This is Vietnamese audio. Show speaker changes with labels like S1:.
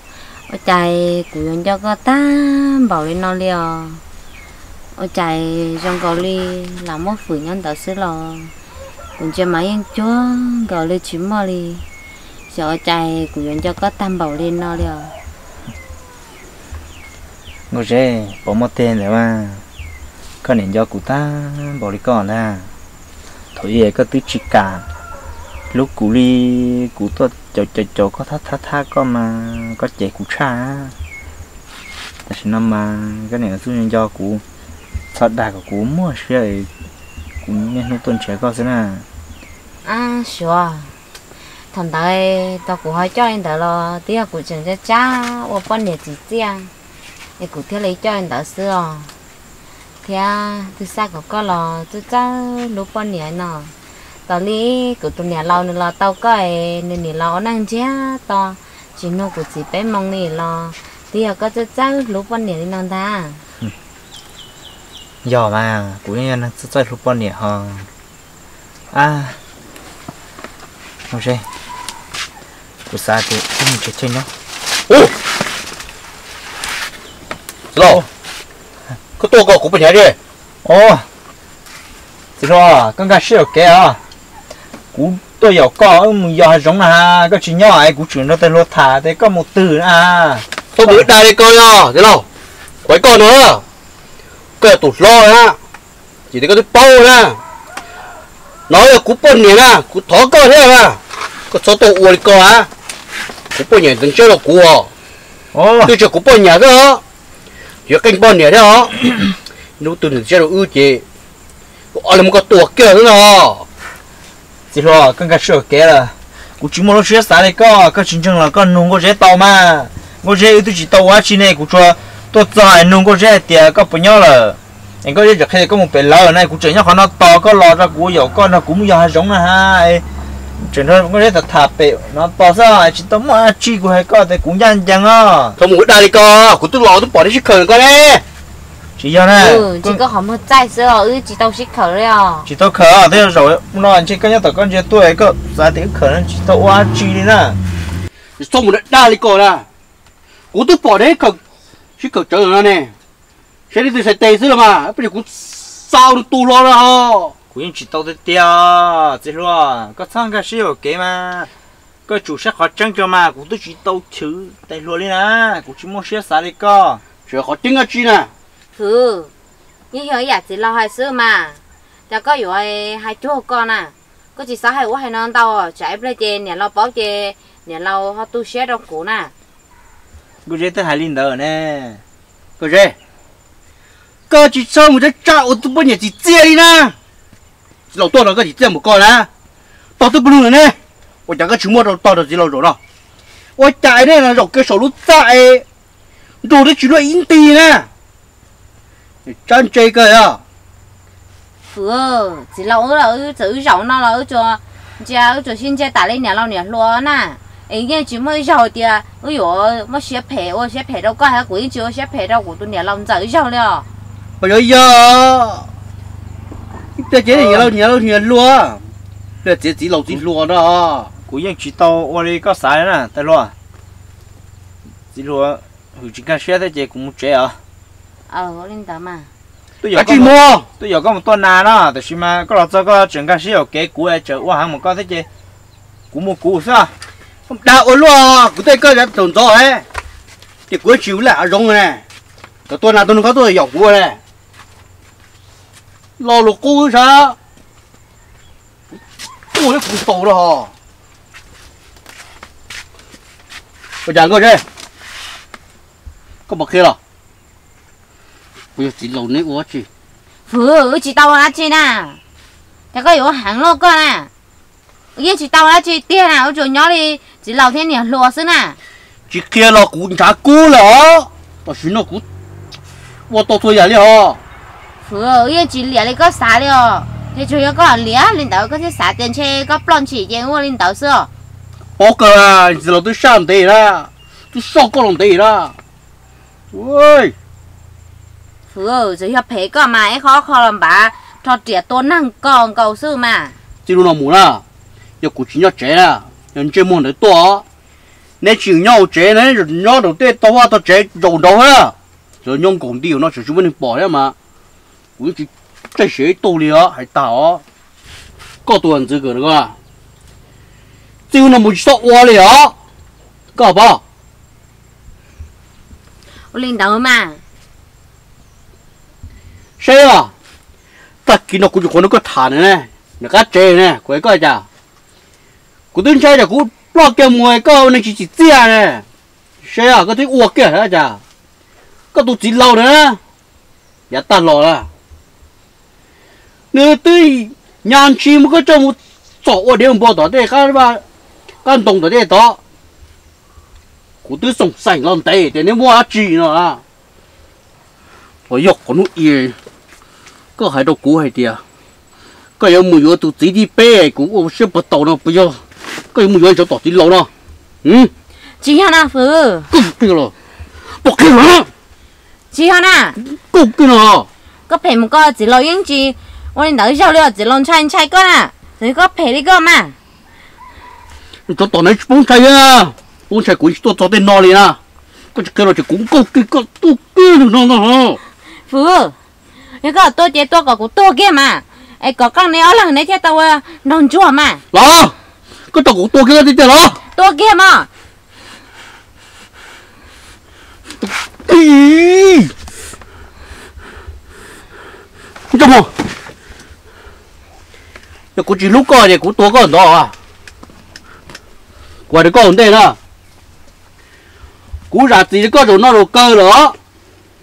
S1: ở chạy của yon cho có ta bảo lên nó liều ở chạy trong cầu li làm một phụ nhân tao xứ lo cũng chưa mấy anh chúa cầu li chỉ mò li sợ chạy của yon cho có tam bảo lên nó liều
S2: ngồi rê bỏ một tên rồi mà con nên cho cụ ta bỏ đi con nè thôi về có tứ chỉ cả lúc cụ ly cụ tôi chỗ chỗ chỗ có thắt thắt thắt có mà, có chạy cụ cha là chỉ năm mà cái này là tôi do cụ thật đà của cụ mua xe cũng nên tuần trẻ có thế nào.
S1: À sure. Thằng tới, tao cũng hỏi cho anh đó lo tiếc cũng chẳng cho cha, ô con để chị riêng thì cũng theo lấy cho anh đó xưa. Thì à từ xa của con lo tôi cha lúc con nhảy nào tao lý của tụi nhà lâu nữa là tao cái nên nhà lâu năng chứ to. Chỉ nó của chị bé mong nè lo. Thì có chơi chơi lúc bận nè đi năng ta
S2: giờ mà của nhà nó chơi chắc lúc ban nè hả à. Không sé của xa thì không chơi chơi nó ô!
S3: Rồi có tôi có cũng phải thế đi.
S2: Ô. 就说刚开始有给啊。cú tôi hiểu có ừ, mình giờ giống là có chỉ nhỏ ấy cú chuyển nó tên lột thả thế có một từ à.
S3: Tôi bữa đây đây coi à thế nào? Quấy con nữa. Cái tụt lo ha chỉ thấy có cái bao ha nói là cú bồn nhỉ ha cú thó cơ thế à, có số tụ uồn cơ ha cú bồn nhỉ đừng chơi là cú à tôi chơi cú bồn nhỉ đó giờ canh bồn nhỉ đó. Nếu từ đừng chơi là ưu chị. Ở là một cái tuột kia nữa
S2: chỉ lo con cái sửa cái là. Cú chỉ muốn nó sửa sai cái, cái có chính chứng là con nung có dễ tàu mà. Có dễ tôi chỉ tàu quá chi này cú cho tôi giải nung có dễ tiền cái bao nhiêu là. Anh có dễ được hay có một bể lỡ này cú chỉ nhá khó nó to có lò ra cú dầu con nó cũng dầu giống là ha, chuyện thôi, cũng rất là thà bệ nó bỏ ra chỉ tấm chi của hai con thì cũng dằn dằn à
S3: không muốn đại đi con cú tôi lo tôi bỏ đi chứ khởi con đấy
S2: chỉ cho này
S1: ừ chỉ có không một trái sữa ừ chỉ tao xích khẩu rồi
S2: chỉ tao khờ thế rồi nó anh chỉ cái nhá tao con chơi tuổi có giá tiền khờ nó chỉ tao quá chi đi nè
S3: Xong một đai đi co nè Cú tôi bỏ đấy khởi Chứ khởi trở rồi nè Sẽ đi từ sài tê xưa mà Bây giờ cú sao được tu lo ra ha
S2: cũng chỉ tao tới tia chỉ lo. Có sang cái siêu kế mà. Có chủ sắc họ trăng cho mà cũng tôi chỉ tao chữ tay luôn đi nè cũng chỉ mua xe xả đi co
S3: Chỉ khó tính ở chi nè
S1: thử như hồi giờ chỉ lo hai sư mà. Cho có dù hai hai chú con à. Có chỉ sáu hai quá hai non tao chạy bên trên nhà lo báo chê nhà lo họ tu sét đâu cũ nè.
S2: Cô chế tới hai linh đầu nè.
S3: Cô chế cơ chỉ sao một cái trạo tôi bây giờ chỉ chia đi nè. Lão tôi nó có chỉ chia một con nè tao tôi bưng rồi nè. 我讲个出没都到到几楼走了，我家里呢，老哥手路在，走的去了阴地呢。chân chơi cơ à?
S1: Ừ chỉ lâu là chỉ rộng nó là cho cho cho xin chơi tại lên nhà lâu nhà luôn nè ấy nghe chỉ mới giàu thì à ôi yo mà xếp phe ô xếp phe đâu có hay quỷ chứ xếp phe đâu của tôi nhà lâu giờ giàu liền
S3: bây giờ giờ tôi chỉ nhà lâu nhà lâu nhà luôn tôi chỉ chỉ lâu chỉ luôn đó.
S2: Của dân chỉ tao ở đây có sai nè tại luôn chỉ luôn hồi chỉ cần xe tới chơi cũng chơi à?
S1: ờ
S2: tôi giờ có một tuần nào đó thì xem mà có cái gì ở cái cũ ấy chờ qua hàng một con thế chứ cũ mua cũ không
S3: đau ốm luôn cũ tôi cơ đã tổn rồi ấy. Thì cuối chiếu là rong này. Cái tuần nào tôi có tôi dọc cũ này. Lo lục cũ sao? Ôi nó cũng tổ rồi bây giờ coi chứ có bậc kia rồi. Bây giờ chỉ lâu quá chị.
S1: Ừ chỉ tao là nè cóhàng lô con nè yên chỉ tao là chi tiền ở chỗ nhỏ đi. Chỉ lâu thế nhà lúa xứ nè
S3: Chị kia là cũng chả cú là Tao xin nó Tôi tôi thôi vậy đi hả?
S1: Ừ yên chỉ lẻ đi có xả ờ thế chủ yếu có lẻ lên tao có thể xả tiền chơi có plon chỉ tiền của lên tao xưa.
S3: Bố cơ à, chỉ là tôi sang tỷ ra. Tôi sao có lòng ra. Ôi
S1: phứ giờ hiệp phế có mà ấy khó khó làm bà cho trẻ tôn năng còn cầu sư mà
S3: chỉ luôn nó muốn là giờ cụ chỉ nhớ trẻ là nhân chơi muốn được to nên chỉ nhau trẻ nên rồi đầu tiên tao qua tao trẻ rồi đâu hết rồi nhông cũng điều nó chỉ chúng mình bỏ hết mà. Cũng chỉ chơi chế tu liền hay tao có tuần chứ cái đó chỉ nó muốn sợ quá liền có bao
S1: linh đầu mà
S3: sao, à? Ta kí nó cũng có nó có thả này, nó cá chê nè quấy coi chả. Cũng tin chơi là cũng lo cái mồi câu nên chỉ chỉ tia này, sao, à có thấy uộc kia hả chả? Có tụt chỉ lâu nữa. Giá ta lò là. Nếu tôi nhàn chi mà có cho một chỗ ở điểm bỏ đó để các mà, cái đồng đó để đó cũng tôi sống sành lon tệ để nếu mua chi nữa à. 我要管住伊。có hai đầu cũ hay tiệt cái ông mùi tụi tí đi bê cũng ông sẽ bắt đầu nó bây giờ. Cái ông mùi cho tọt đi lâu nó. Ừ?
S1: Chị hà na phứ
S3: cũng kia rồi bỏ cái rồi
S1: chị hà na
S3: cũng kia rồi
S1: có phải một cái chỉ lâu yên chị ôi nở giờ lưu chỉ lon chai chai con à. Thì có phải đi con mà
S3: cho tọt này bông chai à bốn chai cũng tọt tọt đến nó liền à có chỉ kia rồi chỉ cũng có cái cái tụt cái được nó nó.
S1: Phứ 你个多节多个个多给嘛，哎，个刚你二郎那天到我弄住嘛。
S3: 老，个多个多给你点老。
S1: 多给嘛。
S3: 咦，你怎么？那估计六个的，估多个很多啊。我的个很多呢，估啥子的个就那种高了，